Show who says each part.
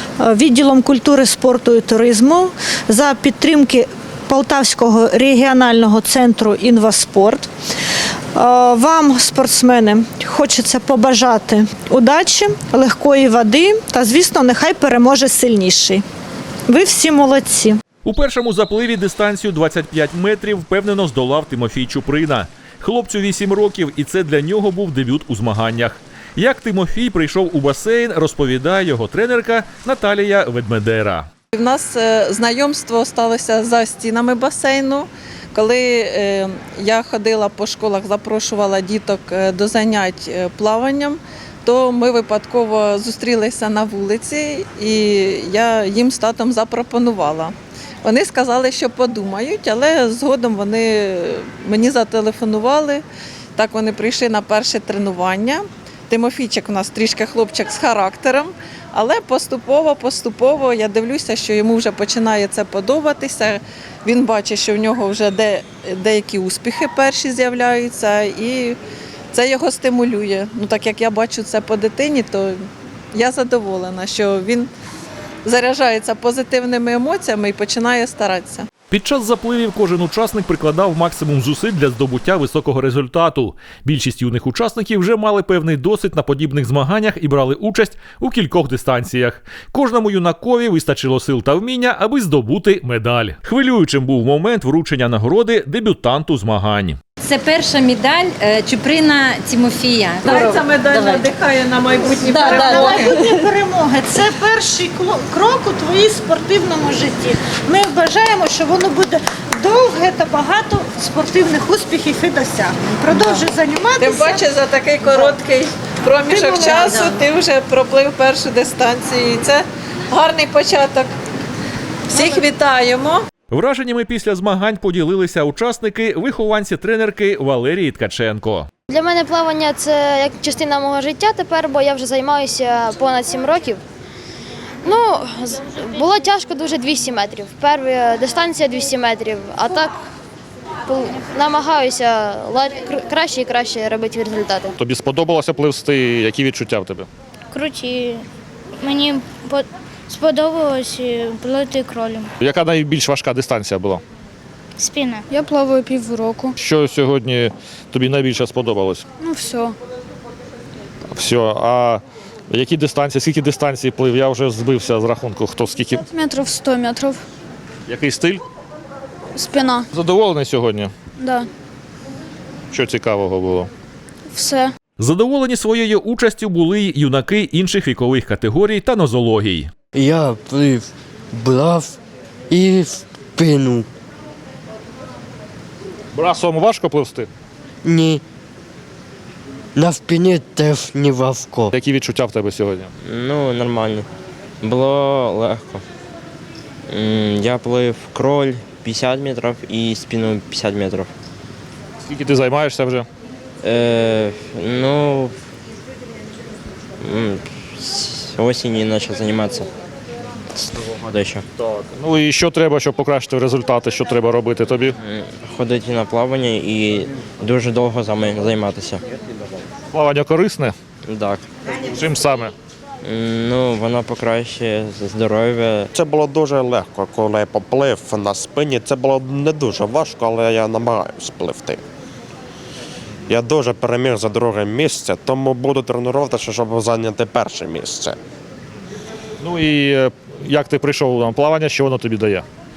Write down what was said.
Speaker 1: е, відділом культури, спорту і туризму за підтримки Полтавського регіонального центру Інваспорт. Е, Вам, спортсмени, хочеться побажати удачі, легкої води та, звісно, нехай переможе сильніший. Ви всі молодці.
Speaker 2: У першому запливі дистанцію 25 метрів впевнено здолав Тимофій Чуприна. Хлопцю 8 років, і це для нього був дебют у змаганнях. Як Тимофій прийшов у басейн, розповідає його тренерка Наталія Ведмедера.
Speaker 3: У нас е, знайомство сталося за стінами басейну. Коли е, я ходила по школах, запрошувала діток е, до занять плаванням, то ми випадково зустрілися на вулиці, і я їм з татом запропонувала. Вони сказали, що подумають, але згодом вони мені зателефонували. Так вони прийшли на перше тренування. Тимофійчик у нас трішки хлопчик з характером, але поступово, поступово я дивлюся, що йому вже починає це подобатися. Він бачить, що в нього вже де, деякі успіхи перші з'являються, і це його стимулює. Ну так як я бачу це по дитині, то я задоволена, що він заряджається позитивними емоціями і починає старатися.
Speaker 2: Під час запливів кожен учасник прикладав максимум зусиль для здобуття високого результату. Більшість юних учасників вже мали певний досвід на подібних змаганнях і брали участь у кількох дистанціях. Кожному юнакові вистачило сил та вміння, аби здобути медаль. Хвилюючим був момент вручення нагороди дебютанту змагань.
Speaker 4: Це перша медаль е, Чуприна Тимофія.
Speaker 3: Ця медаль надихає на майбутні
Speaker 4: Да, да,
Speaker 1: На
Speaker 4: да.
Speaker 1: майбутні перемоги це перший кло- крок у твоїй спортивному житті. Ми бажаємо, що воно буде довге та багато спортивних успіхів і досягнень. Продовжуй
Speaker 3: Тим
Speaker 1: займатися.
Speaker 3: паче за такий короткий проміжок
Speaker 1: молода,
Speaker 3: часу
Speaker 1: да.
Speaker 3: ти вже проплив першу дистанцію. І це гарний початок. Всіх вітаємо.
Speaker 2: Враженнями після змагань поділилися учасники, вихованці тренерки Валерії Ткаченко.
Speaker 5: Для мене плавання це як частина мого життя тепер, бо я вже займаюся понад 7 років. Ну, було тяжко дуже 200 метрів. Перша дистанція 200 метрів, а так намагаюся краще і краще робити результати.
Speaker 6: Тобі сподобалося пливсти? Які відчуття в тебе?
Speaker 7: круті. Мені сподобалось плити кролем.
Speaker 6: Яка найбільш важка дистанція була?
Speaker 7: Спіна.
Speaker 8: Я плаваю півроку.
Speaker 6: Що сьогодні тобі найбільше сподобалось?
Speaker 8: Ну все.
Speaker 6: Все. А які дистанції, скільки дистанцій плив? Я вже збився з рахунку, хто скільки.
Speaker 8: Метрів 100 метрів.
Speaker 6: Який стиль?
Speaker 8: Спина.
Speaker 6: Задоволений сьогодні?
Speaker 8: Да.
Speaker 6: Що цікавого було?
Speaker 8: Все.
Speaker 2: Задоволені своєю участю були й юнаки інших вікових категорій та нозологій.
Speaker 9: Я плив, брав і спину.
Speaker 6: Брасом важко пливсти?
Speaker 9: Ні. На спині теж не важко.
Speaker 6: Які відчуття в тебе сьогодні?
Speaker 10: Ну, нормально. Було легко. М, Я плив кроль 50 метрів і спину 50 метрів.
Speaker 6: Скільки ти займаєшся вже?
Speaker 10: Е, ну, м, осені почав займатися. З того года ще.
Speaker 6: Так. Ну і що треба, щоб покращити результати, що треба робити тобі?
Speaker 10: Ходити на плавання і дуже довго займа- займатися.
Speaker 6: Плавання корисне?
Speaker 10: Так.
Speaker 6: Чим саме?
Speaker 10: Ну, воно покращує здоров'я.
Speaker 11: Це було дуже легко, коли поплив на спині. Це було не дуже важко, але я намагаюся пливти. Я дуже переміг за друге місце, тому буду тренуватися, щоб зайняти перше місце.
Speaker 6: Ну і е, як ти прийшов на плавання, що воно тобі дає?